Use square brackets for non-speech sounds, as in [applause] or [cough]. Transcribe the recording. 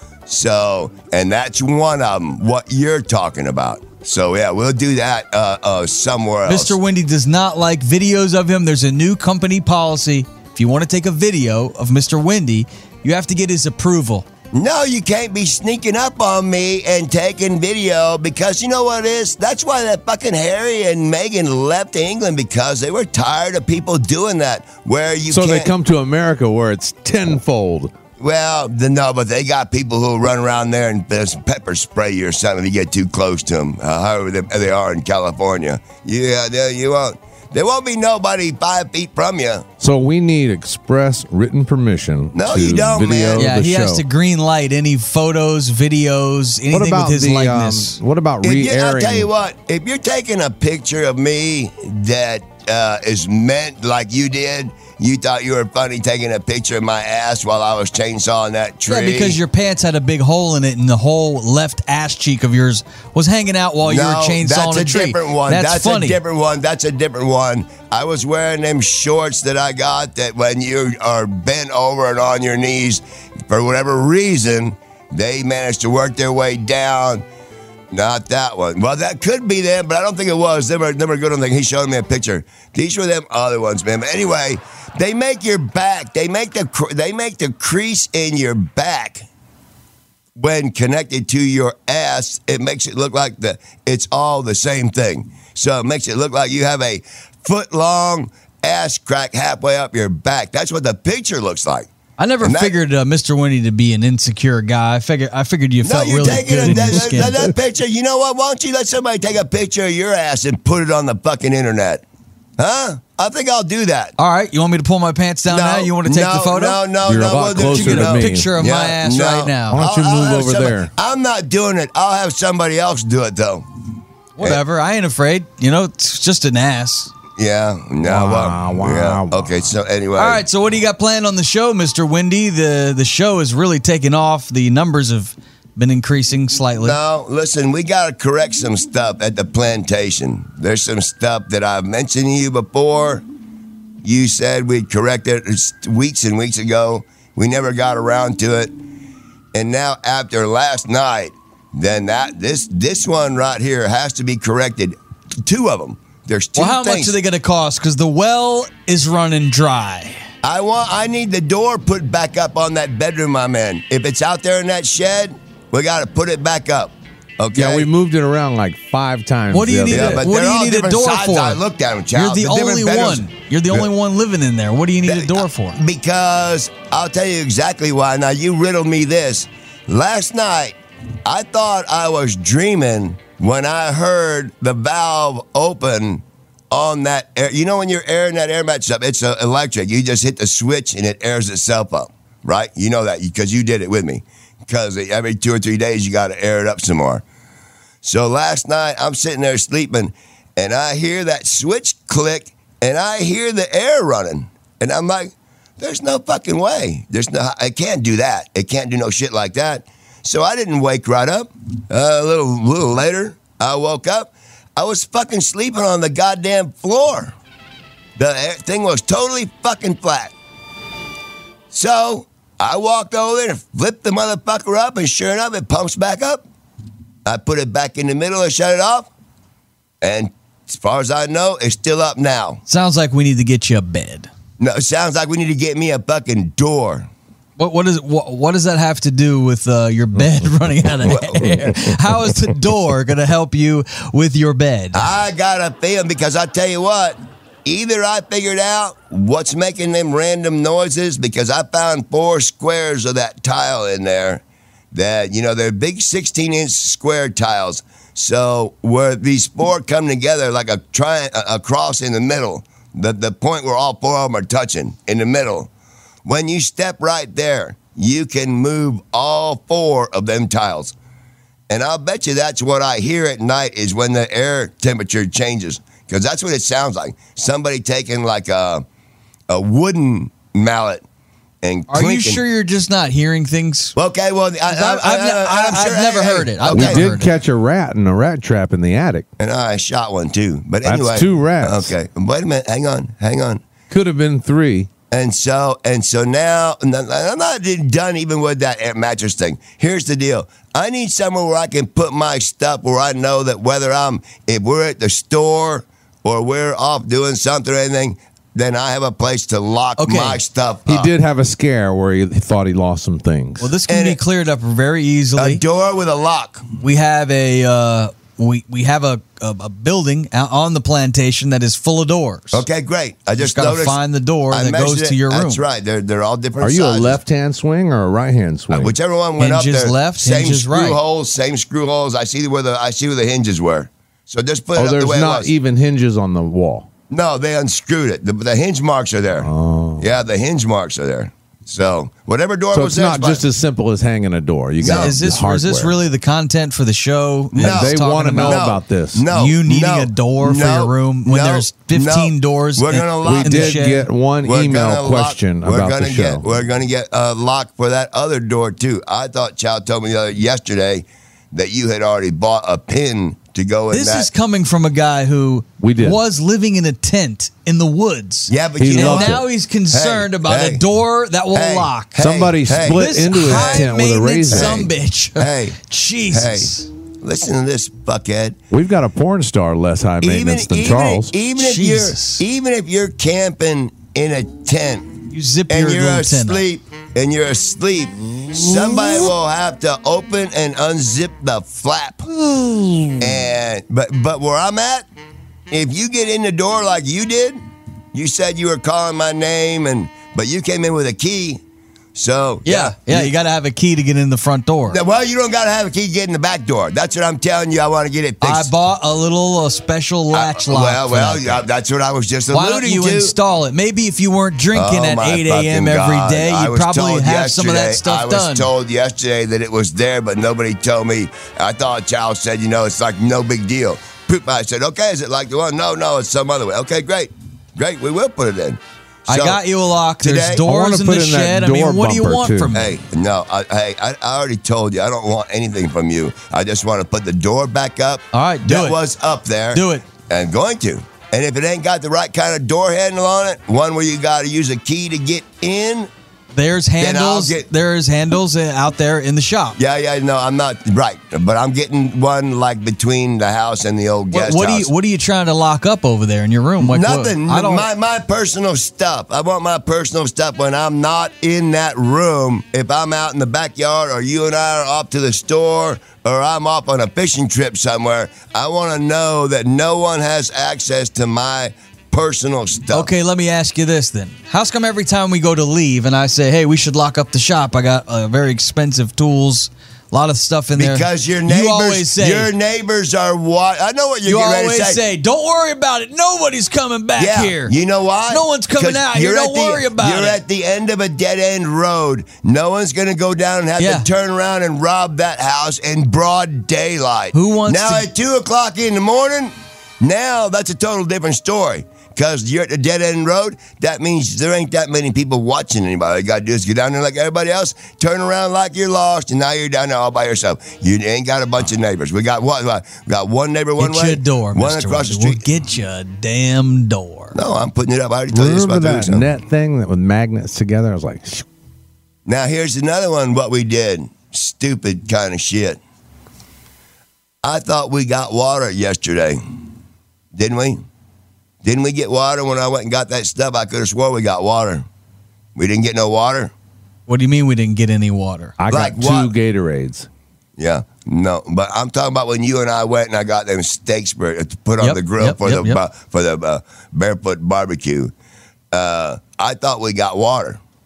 So, and that's one of them, what you're talking about. So, yeah, we'll do that uh, uh, somewhere else. Mr. Wendy does not like videos of him. There's a new company policy. If you want to take a video of Mr. Wendy, you have to get his approval. No, you can't be sneaking up on me and taking video because you know what it is? That's why that fucking Harry and Meghan left England because they were tired of people doing that. Where you so can't, they come to America where it's tenfold. Well, th- no, but they got people who run around there and just pepper spray you or something if you get too close to them. Uh, however they, they are in California. Yeah, they, you won't. There won't be nobody five feet from you. So we need express written permission. No, to you don't, man. video yeah, the he show. has to green light any photos, videos, anything what about with his the, likeness. Um, what about If you, I'll re-airing? tell you what. If you're taking a picture of me that uh, is meant like you did, you thought you were funny taking a picture of my ass while I was chainsawing that tree. yeah, because your pants had a big hole in it, and the whole left ass cheek of yours was hanging out while you were chainsawing that's a, tree. different one. That's, That's, funny. a different one. That's a different one. I was wearing them shorts that I got that when you are bent over and on your knees, for whatever reason, they managed to work their way down. Not that one. Well, that could be them, but I don't think it was. They were, they were good on thing. He showed me a picture. These were them other ones, man. But anyway, they make your back. They make the cr- they make the crease in your back when connected to your ass, it makes it look like the it's all the same thing. So it makes it look like you have a foot long ass crack halfway up your back. That's what the picture looks like. I never And that- figured uh, Mr. Winnie to be an insecure guy. I figured I figured you No, felt you're really taking good a, in that, your that- skin. that picture. You know what? Why don't you let somebody take a picture of your ass and put it on the fucking internet? Huh? I think I'll do that. All right, you want me to pull my pants down now? You want to take no, the photo? No, no, You're no. a lot we'll do- closer You get to a me. picture of my Yeah, ass no. right now. Why don't you I'll- I'll move have over somebody- there? I'm not doing it. I'll have somebody else do it though. Whatever. I ain't afraid. You know, it's just an ass. Yeah. No. Wow, well, wow, yeah. wow. Okay. So anyway. All right. So, what do you got planned on the show, Mister Wendy? The the show is really taking off. The numbers have been increasing slightly. No, listen, we got to correct some stuff at the plantation. There's some stuff that I've mentioned to you before. You said we'd correct it it's weeks and weeks ago. We never got around to it. And now after last night, then that this this one right here has to be corrected. Two of them. There's two Well, how things. much are they going to cost? Because the well is running dry. I want. I need the door put back up on that bedroom I'm in. If it's out there in that shed, we got to put it back up. Okay. yeah, we moved it around like five times. What do the you other need day. a- Yeah, but what they're do you all need a different door sides. for? I looked at them, You're child. the, different only bedrooms. one. You're the only one living in there. What do you need a door for? Because I'll tell you exactly why. Now you riddled me this. Last night, I thought I was dreaming when I heard the valve open on that air. You know when you're airing that air mattress up, it's uh, electric. You just hit the switch and it airs itself up, right? You know that because you did it with me. Because every two or three days you got to air it up some more. So last night I'm sitting there sleeping and I hear that switch click and I hear the air running. And I'm like, There's no fucking way. There's no. I can't do that. It can't do no shit like that. So I didn't wake right up. Uh, a little, little later, I woke up. I was fucking sleeping on the goddamn floor. The air- thing was totally fucking flat. So I walked over there and flipped the motherfucker up, and sure enough, it pumps back up. I put it back in the middle and shut it off. And as far as I know, it's still up now. Sounds like we need to get you a bed. No, it sounds like we need to get me a fucking door. What what is what, what does that have to do with uh, your bed [laughs] running out of air? How is the door going to help you with your bed? I got a feeling because I tell you what, either I figured out what's making them random noises because I found four squares of that tile in there that, you know, they're big 16 inch square tiles. So where these four come together like a, tri- a a cross in the middle, the, the point where all four of them are touching in the middle. When you step right there, you can move all four of them tiles. And I'll bet you that's what I hear at night is when the air temperature changes. Because that's what it sounds like. Somebody taking like a, a wooden mallet and Are you clinking. sure you're just not hearing things? Okay, well, I, I've- I, I've ne- am I've sure, never hey, hey, heard it. I've We never did heard it. catch a rat in a rat trap in the attic. And I shot one too. But That's anyway, two rats. Okay, wait a minute. Hang on, hang on. Could have been three. And so and so now and I'm not done even with that air mattress thing. Here's the deal. I need somewhere where I can put my stuff where I know that whether I'm if we're at the store or we're off doing something or anything, then I have a place to lock Okay. my stuff. He up. did have a scare where he thought he lost some things. Well, this can And be it- cleared up very a easily. door with a lock. We have a uh, we we have a, a a building out on the plantation that is full of doors. Okay, great. I just, gotta noticed- find the door I that goes measured to it. your That's room. right. They're they're all different. Are you a sizes. left hand swing or a right hand swing? Whichever one went Hinges up there, left, same hinges screw right. holes, same screw holes. I see where the I see where the hinges were. So just put it oh, up the there's way it not was. even hinges on the wall. no, they unscrewed it. The, the hinge marks are there. Oh. Yeah, the hinge marks are there. So whatever door So was it's there, not but- just as simple as hanging a door. You Now, got is this is this hardware. really the content for the show? Oh, No. It's They talking wanna know about- no, about this. No, You needing no, a door for no, your room when no, there's 15 no. doors We're in- gonna We lock in the did shed? get one We're gonna email lock- question we're about gonna the show. Get, we're going to get a lock for that other door too. I thought Chow told me the other, yesterday that you had already bought a pin to go in This that. is coming from a guy who We did. was living in a tent in the woods. yeah, but He you and know loved what? it. now he's concerned Hey, about hey, a door that will hey, lock. hey, Somebody split this into his high tent with a maintenance razor. some bitch. [laughs] Hey, Hey, Jesus. listen to this, fuckhead. We've got a porn star less high maintenance than even, Charles. Even if Jesus. you're even if you're camping in a tent You zip and your you're little tent. up. asleep and you're asleep, somebody will have to open and unzip the flap. And but but where I'm at, if you get in the door like you did, you said you were calling my name and but you came in with a key. So Yeah, yeah, you got to have a key to get in the front door. well, you don't gotta have a key to get in the back door. That's what I'm telling you. I want to get it I fixed. bought a little uh, special latch Uh, lock. Well, for well, that. yeah, that's what I was just Why alluding don't you to. install it? Maybe if you weren't drinking Oh, at my 8 a.m. fucking every God. day, I you was probably told have some of that yesterday- I stuff was done. told yesterday that it was there, but nobody told me. I thought a child said, you know, it's like no big deal. Poop. I said, okay, is it like the one? No, no, it's some other way. Okay, great, great. We will put it in. I So- got you a lock. today- There's I wanna doors in put the in that shed. I door mean, what do you bumper, want too. from me? Hey, no, I, hey, I, I already told you I don't want anything from you. I just want to put the door back up. All right, do that it. was up there. Do it. I'm going to. And if it ain't got the right kind of door handle on it, one where you got to use a key to get in. There's Then I'll handles. get- there's handles uh, out there in the shop. Yeah, yeah, no, I'm not right, but I'm getting one like between the house and the old What, guest what are you house. What are you trying to lock up over there in your room? Like, what- Nothing. I don't. My my personal stuff. I want my personal stuff when I'm not in that room. If I'm out in the backyard, or you and I are off to the store, or I'm off on a fishing trip somewhere, I want to know that no one has access to my personal stuff. okay, let me ask you this then. How's come every time we go to leave and I say, "Hey, we should lock up the shop. I got uh, very expensive tools, a lot of stuff in there." Because your neighbors, you always say, your neighbors are what I know what you're you getting ready always to say, "Don't worry about it. Nobody's coming back yeah, here." You know why? No one's coming 'Cause out here. you're at Don't the- worry about you're it. at the end of a dead end road. No one's going to go down and have Yeah. to turn around and rob that house in broad daylight. Who wants now to- at two o'clock in the morning? Now that's a total different story. Because you're at the dead end road, that means there ain't that many people watching anybody. All you got to do is get down there like everybody else, turn around like you're lost, and now you're down there all by yourself. You ain't got a bunch of neighbors. We got what? what- We got one neighbor one get way, your door, one Mr. across the Wendy. street. We'll get you a damn door. no, I'm putting it up. I already told you this Remember about three weeks that ago. net thing that with magnets together? I was like, "Shh." Now here's another one. What we did, stupid kind of shit. I thought we got water yesterday, didn't we? Didn't we get water when I went and got that stuff? I could have swore we got water. We didn't get no water. What do you mean we didn't get any water? I Like got two what? Gatorades. Yeah, no. But I'm talking about when you and I went and I got them steaks bur- to put on Yep, the grill yep, for, yep, the, yep. ba- for the uh, barefoot barbecue. Uh, I thought we got water.